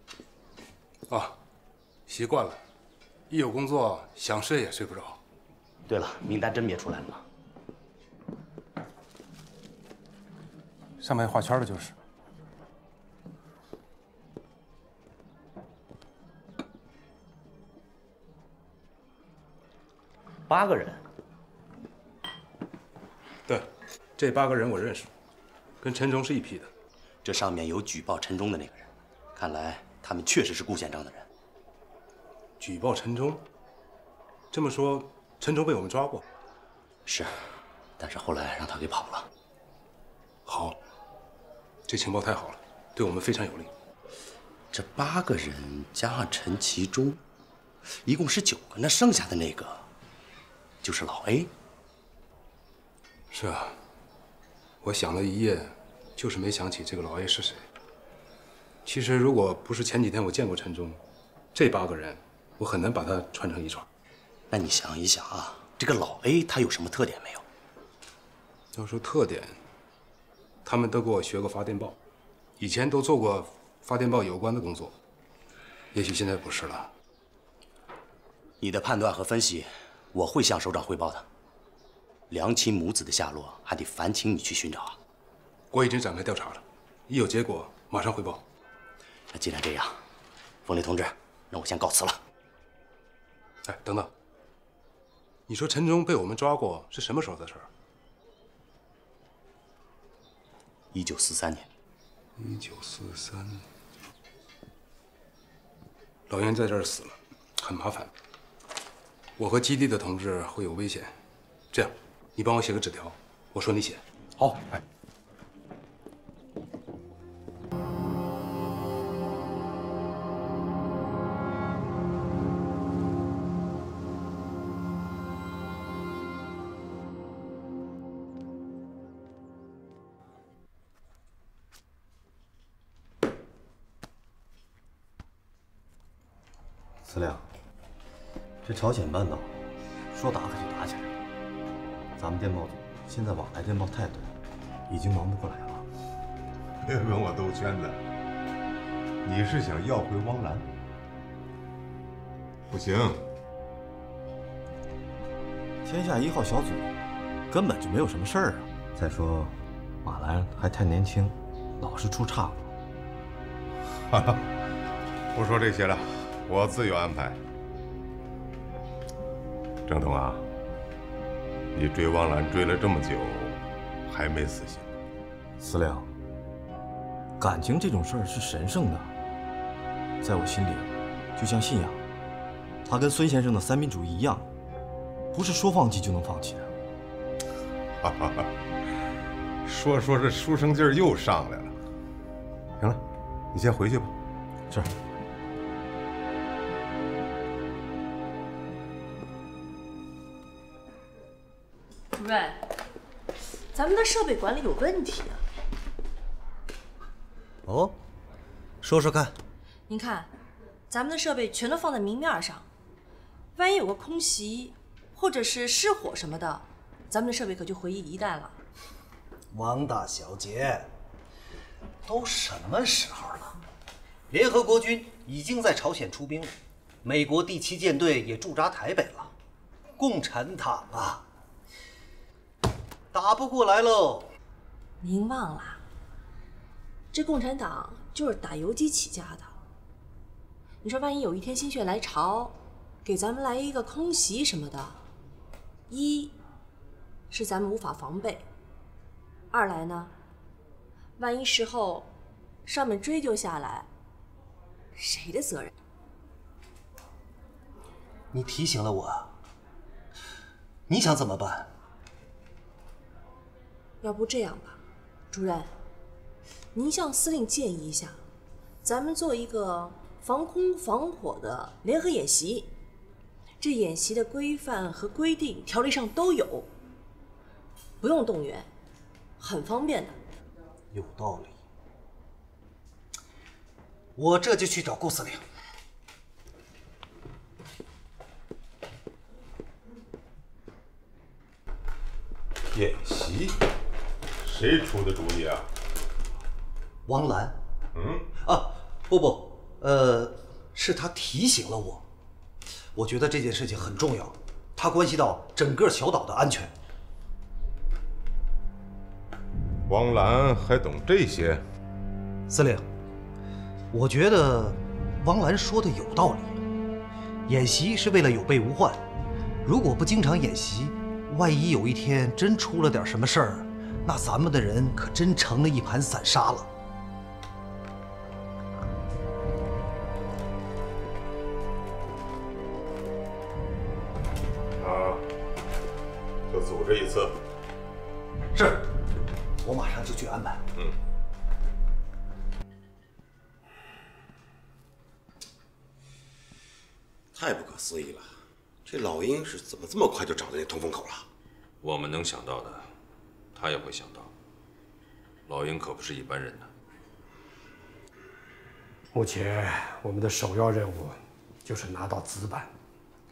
啊，习惯了，一有工作想睡也睡不着。对了，名单真别出来了吗？上面画圈的就是。八个人。对，这八个人我认识，跟陈忠是一批的。这上面有举报陈忠的那个人，看来他们确实是顾县章的人。举报陈忠？这么说，陈忠被我们抓过？是，但是后来让他给跑了。好，这情报太好了，对我们非常有利。这八个人加上陈其忠，一共是九个，那剩下的那个就是老 A。是啊，我想了一夜，就是没想起这个老 A 是谁。其实，如果不是前几天我见过陈忠，这八个人，我很难把他串成一串。那你想一想啊，这个老 A 他有什么特点没有？要说特点，他们都给我学过发电报，以前都做过发电报有关的工作，也许现在不是了。你的判断和分析，我会向首长汇报的。梁亲母子的下落还得烦请你去寻找啊！我已经展开调查了，一有结果马上汇报。那既然这样，冯立同志，那我先告辞了。哎，等等。你说陈忠被我们抓过是什么时候的事儿？一九四三年。一九四三。老袁在这儿死了，很麻烦。我和基地的同志会有危险，这样。你帮我写个纸条，我说你写。好，哎。司令，这朝鲜半岛说打可就打起来了。咱们电报组现在往来电报太多，已经忙不过来了。别跟我兜圈子，你是想要回汪兰？不行，天下一号小组根本就没有什么事儿啊。再说，马兰还太年轻，老是出岔子。哈哈，不说这些了，我自有安排。郑东啊。你追汪兰追了这么久，还没死心？司令，感情这种事儿是神圣的，在我心里就像信仰。它跟孙先生的三民主义一样，不是说放弃就能放弃的。哈哈，说说这书生劲儿又上来了。行了，你先回去吧。是。设备管理有问题啊！哦，说说看。您看，咱们的设备全都放在明面上，万一有个空袭或者是失火什么的，咱们的设备可就毁于一旦了。王大小姐，都什么时候了？联合国军已经在朝鲜出兵了，美国第七舰队也驻扎台北了，共产党啊！打不过来喽！您忘了，这共产党就是打游击起家的。你说，万一有一天心血来潮，给咱们来一个空袭什么的，一是咱们无法防备；二来呢，万一事后上面追究下来，谁的责任？你提醒了我，你想怎么办？要不这样吧，主任，您向司令建议一下，咱们做一个防空防火的联合演习。这演习的规范和规定条例上都有，不用动员，很方便的。有道理，我这就去找顾司令。演习。谁出的主意啊？王兰。嗯。啊，不不，呃，是他提醒了我。我觉得这件事情很重要，它关系到整个小岛的安全。王兰还懂这些？司令，我觉得王兰说的有道理。演习是为了有备无患，如果不经常演习，万一有一天真出了点什么事儿，那咱们的人可真成了一盘散沙了。啊，就组织一次。是，我马上就去安排。嗯。太不可思议了，这老鹰是怎么这么快就找到那通风口了？我们能想到的，他也会想到。老鹰可不是一般人呢。目前我们的首要任务就是拿到子板，